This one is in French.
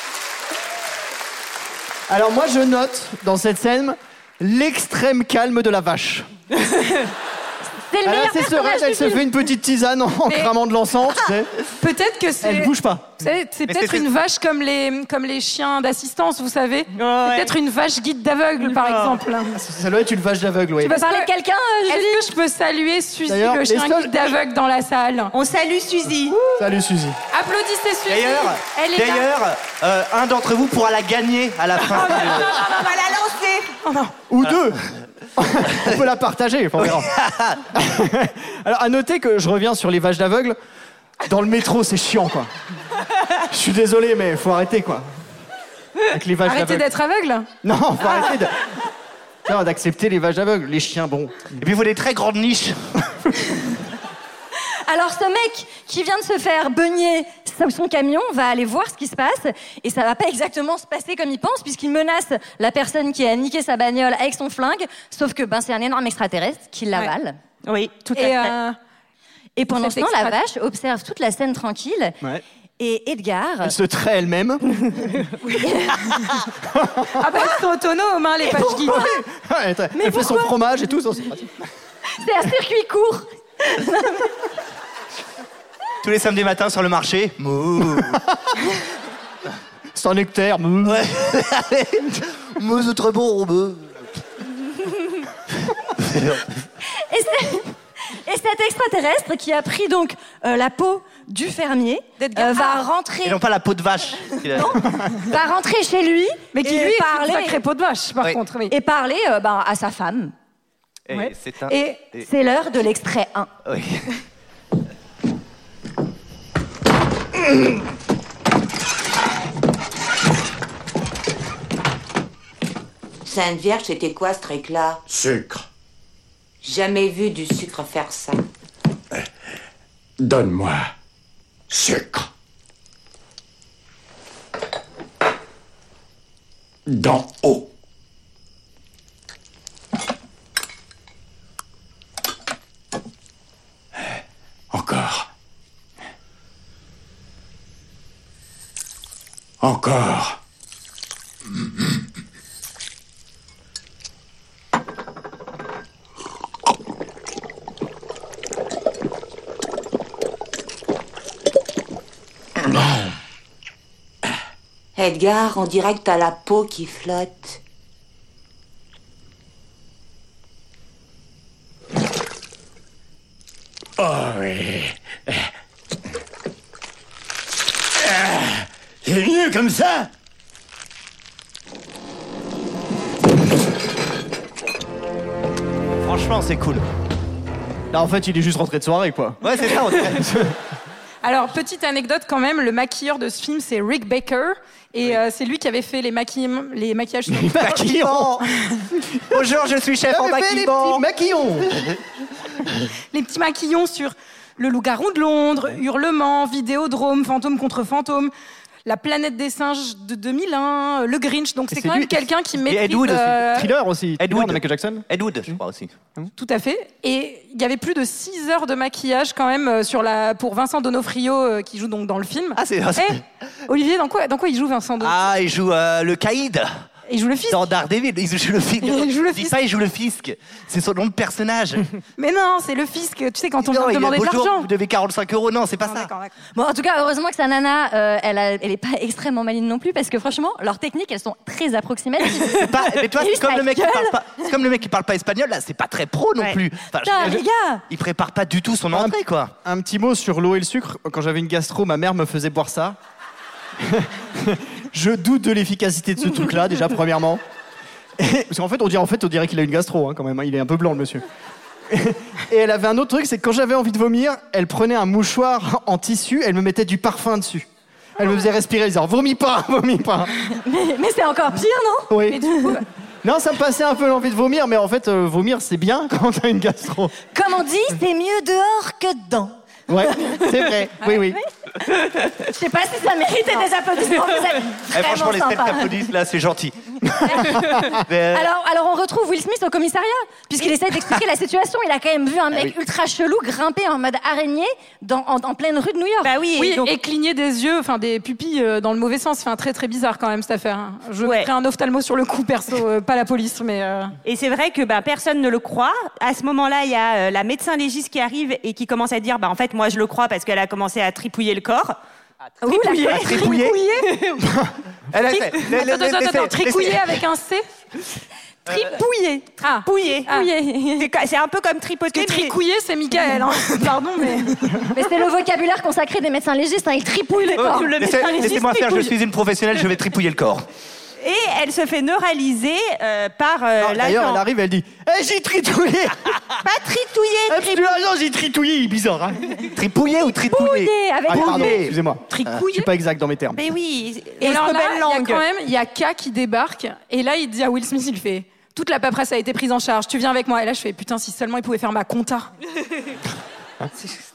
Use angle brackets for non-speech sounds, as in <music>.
Alors moi, je note dans cette scène l'extrême calme de la vache. C'est le Elle est meilleur assez Ah, sereine, personnage elle du se film. fait une petite tisane en Mais- cramant de l'encens, tu sais. Peut-être que c'est... Elle bouge pas. C'est c'est Mais peut-être c'était- une vache comme les, comme les chiens d'assistance, vous savez. C'est Peut-être une vache guide d'aveugle, par exemple. Ah, Ça doit être une vache d'aveugle, oui. Tu veux parler de quelqu'un, Est-ce que je peux saluer Suzy, D'ailleurs, le les chien seuls- guide d'aveugle dans la salle On salue Suzy. Salut Suzy. Applaudissez Suzy. D'ailleurs, Elle est là. d'ailleurs, euh, un d'entre vous pourra la gagner à la fin. On va la lancer. Ah. Ou deux On peut la partager, enfin, on <laughs> verra. Alors, à noter que je reviens sur les vaches d'aveugle. Dans le métro, c'est chiant, quoi. Je suis désolé, mais faut arrêter, quoi. Avec les vaches Arrêtez d'aveugle. d'être Ah. aveugle. Non, faut arrêter de- Non, d'accepter les vaches d'aveugle. Les chiens, bon. Et puis, vous des très grandes niches. Alors ce mec qui vient de se faire beugner sous son camion va aller voir ce qui se passe et ça va pas exactement se passer comme il pense puisqu'il menace la personne qui a niqué sa bagnole avec son flingue sauf que ben c'est un énorme extraterrestre qui l'avale. Oui, tout à Et, fait. euh, Et pendant Cet ce temps la extra- vache observe toute la scène tranquille Ouais. et Edgar Elle se traite elle-même. Ah bah, ils sont autonomes, hein, les vaches guides. Elle tra- elle fait son fromage et tout. ça, c'est pratique. c'est un circuit court. Tous les samedis matins sur le <laughs> marché. Mouh. C'est un nectar. mou. Ouais. <laughs> Mouh, c'est très bon, mouh. Et, c'est- et cet extraterrestre qui a pris donc euh, la peau du fermier euh, Ah. va rentrer Et non pas la peau de vache. qu'il a- va rentrer chez lui Mais qui et lui est parler une sacrée peau de vache, par Oui. contre. oui. et parler euh, ben, à sa femme. Et Ouais. Eh, c'est un- Et et- C'est l'heure de l'extrait 1. oui. Sainte Vierge, c'était quoi ce truc-là Sucre, Jamais vu du sucre faire ça. donne-moi. Sucre. D'en haut. Encore. Encore. Edgar, on dirait que t'as la peau qui flotte. Oh oui. Ah, C'est mieux comme ça Franchement, c'est cool. Là, en fait, il est juste rentré de soirée, quoi. Ouais, c'est ça. on <laughs> dirait. Alors, petite anecdote quand même, le maquilleur de ce film, c'est Rick Baker. Et euh, c'est lui qui avait fait les, maquillements- les maquillages. sur- Maquillon <laughs> Bonjour, je suis chef en Elle fait les maquillant. petits Maquillon les petits maquillons sur Le Loup-garou de Londres, Hurlement, Vidéodrome, Fantôme contre Fantôme. La planète des singes de 2001, Le Grinch. Donc Et c'est c'est quand même lui- quelqu'un qui et maîtrise. Ed Wood aussi. euh, Thriller aussi. Ed Thriller Wood. de Michael Jackson. Ed Wood, je crois aussi. Tout à fait. Et il y avait plus de 6 heures de maquillage quand même euh, sur la, pour Vincent Donofrio euh, qui joue donc dans le film. Ah, c'est- Olivier, dans quoi, dans quoi il joue Vincent Donofrio Ah, il joue euh, le caïd. Il joue le fisc. Dans Daredevil, il joue le fisc. Il joue le Dis pas, il joue le fisc. C'est son nom de personnage. Mais non, c'est le fisc. Tu sais, quand on vient Non, de il a demander de beau jour, l'argent. Vous devez 45 euros. Non, c'est Ah, pas ça. Bon, en tout cas, heureusement que sa nana, euh, elle, a- elle est pas <laughs> extrêmement maligne non plus, parce que franchement, leurs techniques, elles sont très approximatives. <laughs> C'est pas- mais toi, Et c'est juste comme la le mec qui gueule. parle pas. c'est comme le mec qui parle pas espagnol. Là, c'est pas très pro non Ouais. plus. Enfin, je- Putain, les gars Il prépare pas du tout son entrée, quoi. Un petit mot sur l'eau et le sucre. Quand j'avais une gastro, ma mère me faisait boire ça. je doute de l'efficacité de ce truc-là, déjà, premièrement. Et- Parce qu'en fait, on dirait, en fait, on dirait qu'il a une gastro, hein, quand même. hein. Il est un peu blanc, le monsieur. Et elle avait un autre truc, c'est que quand j'avais envie de vomir, elle prenait un mouchoir en tissu, elle me mettait du parfum dessus. Elle me faisait respirer, elle disait Oh, vomis pas, <laughs> vomis pas. Mais, c'est encore pire, non Oui. <laughs> Non, ça me passait un peu l'envie de vomir, mais en fait, euh, vomir, c'est bien <laughs> quand t'as une gastro. Comme on dit, c'est mieux dehors que dedans. Ouais, c'est vrai. Oui, oui. Je sais pas si ça méritait des applaudissements, vous <laughs> êtes Eh, franchement, vraiment les têtes sympa. t'applaudissent, là, c'est gentil. euh, Mais- Alors, alors on retrouve Will Smith au commissariat, puisqu'il essaie d'expliquer la situation. Il a quand même vu un mec Ah oui. ultra chelou grimper en mode araignée dans, en, en pleine rue de New York. Bah Oui, et cligner des yeux, enfin des pupilles euh, dans le mauvais sens. Enfin, très très bizarre quand même cette affaire. hein. Je Ouais. mettrais un ophtalmo sur le coup, perso, euh, pas la police, mais. euh, Et c'est vrai que bah, personne ne le croit. À ce moment-là, il y a euh, la médecin légiste qui arrive et qui commence à dire bah, En fait, moi, je le crois parce qu'elle a commencé à tripouiller le corps. Ah, Tripouiller. À tripouiller. Elle a Tri- fait- la- la- Attends, attends, laissez- attends, tricouiller laissez- avec un C Euh, Tripouiller. Tripouiller. C'est co- C'est un peu comme tripoter. mais- Tricouiller, Ah. c'est <laughs> Michael. hein. Pardon, <laughs> mais. Mais c'est le vocabulaire consacré des médecins légistes, hein, ils tripouillent les corps. Laissez- Laissez-moi faire, je suis une professionnelle, je vais tripouiller le corps. Et elle se fait neuraliser euh, par euh, l'agent. D'ailleurs, elle arrive, elle dit Eh, j'ai tritouillé Pas tritouiller, tripouillé. Ah non, j'ai tritouillé, bizarre. Hein. Tripouillé ou tritouillé Pouillé, avec ah, pardon, Pouillé. excusez-moi. Tricouillé. Je suis pas exact dans mes termes. Mais oui. Et alors là, belle il y a langue. quand même, il y a K qui débarque, et là, il dit à Will Smith, il fait toute la paperasse a été prise en charge, tu viens avec moi. Et là, je fais putain, si seulement il pouvait faire ma <laughs> compta. C'est